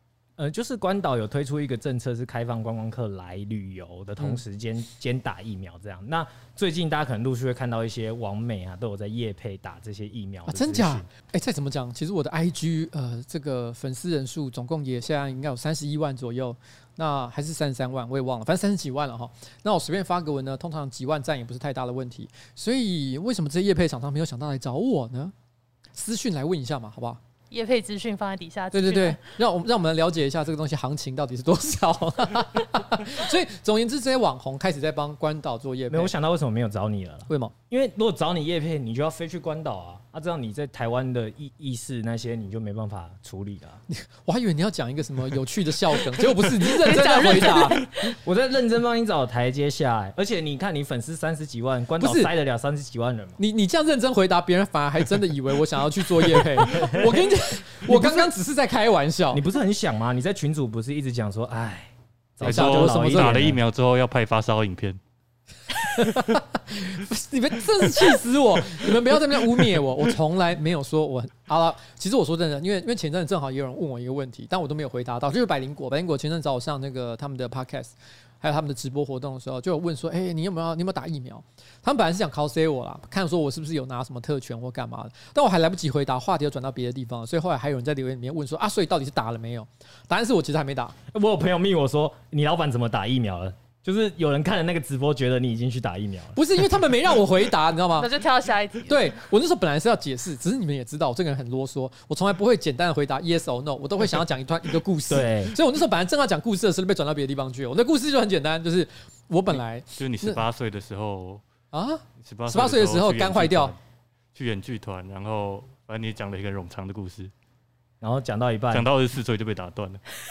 呃，就是关岛有推出一个政策，是开放观光客来旅游的同嗯时兼、兼打疫苗这样。那最近大家可能陆续会看到一些网美啊，都有在夜配打哦这些疫苗啊，的资真讯、假？哎、再怎么讲，其实我的 IG 呃，这个粉丝人数总共也现在应该有三十一万左右，那还是三十三万，我也忘了，反正三十几万了哈。那我随便发个文呢，通常几万赞也不是太大的问题，所以为什么这些业配厂商没有想到来找我呢？私讯来问一下嘛，好不好？也配资讯放在底下。对对资讯栏对，，让我们让我们了解一下这个东西行情到底是多少。 所以总而言之，这些网红开始在帮关岛做业没配有，我，想到为什么没有找你了啦。为什么？因为如果找你叶配，你就要飞去关岛啊，啊，这样你在台湾的意意识那些你就没办法处理了、啊我还以为你要讲一个什么有趣的笑梗，结果不是，你是认真在你讲回答。 我在认真帮你找台阶下来，而且你看你粉丝三十几万，关岛不是塞得了三十几万人吗？你你这样认真回答，别人反而还真的以为我想要去做业配。我跟你讲，我刚刚只是在开玩笑你。不是很想吗？你在群组不是一直讲说，哎，早还知早道就说就什么啊老一都有打点了疫苗之后要拍发烧影片，你们真是气死我！ 你们不要在那边污蔑我，我从来没有说我啊好了。其实我说真的，因为因为前阵子正好也有人问我一个问题，但我都没有回答到，就是百灵果，百灵果前阵子找我上那个他们的 podcast。还有他们的直播活动的时候，就有问说：“哎、你有没有你有没有打疫苗？”他们本来是想 cos 我啦，看说我是不是有拿什么特权或干嘛的，但我还来不及回答，话题又转到别的地方了，所以后来还有人在留言里面问说：“啊，所以到底是打了没有？”答案是我其实还没打，我有朋友密我说，你老板怎么打疫苗了？就是有人看了那个直播，觉得你已经去打疫苗了。不是因为他们没让我回答，你知道吗那？就跳到下一题。对我那时候本来是要解释，只是你们也知道我这个人很啰嗦，我从来不会简单的回答 yes or no，我都会想要讲一段一个故事。对所以我那时候本来正要讲故事的时候，被转到别的地方去了。我那故事就很简单，就是我本来就是你十八岁的时候，啊，十八18岁的时候去演剧团肝坏掉，去演剧团，然后反正你讲了一个冗长的故事，然后讲到一半讲，到二十四岁就被打断了。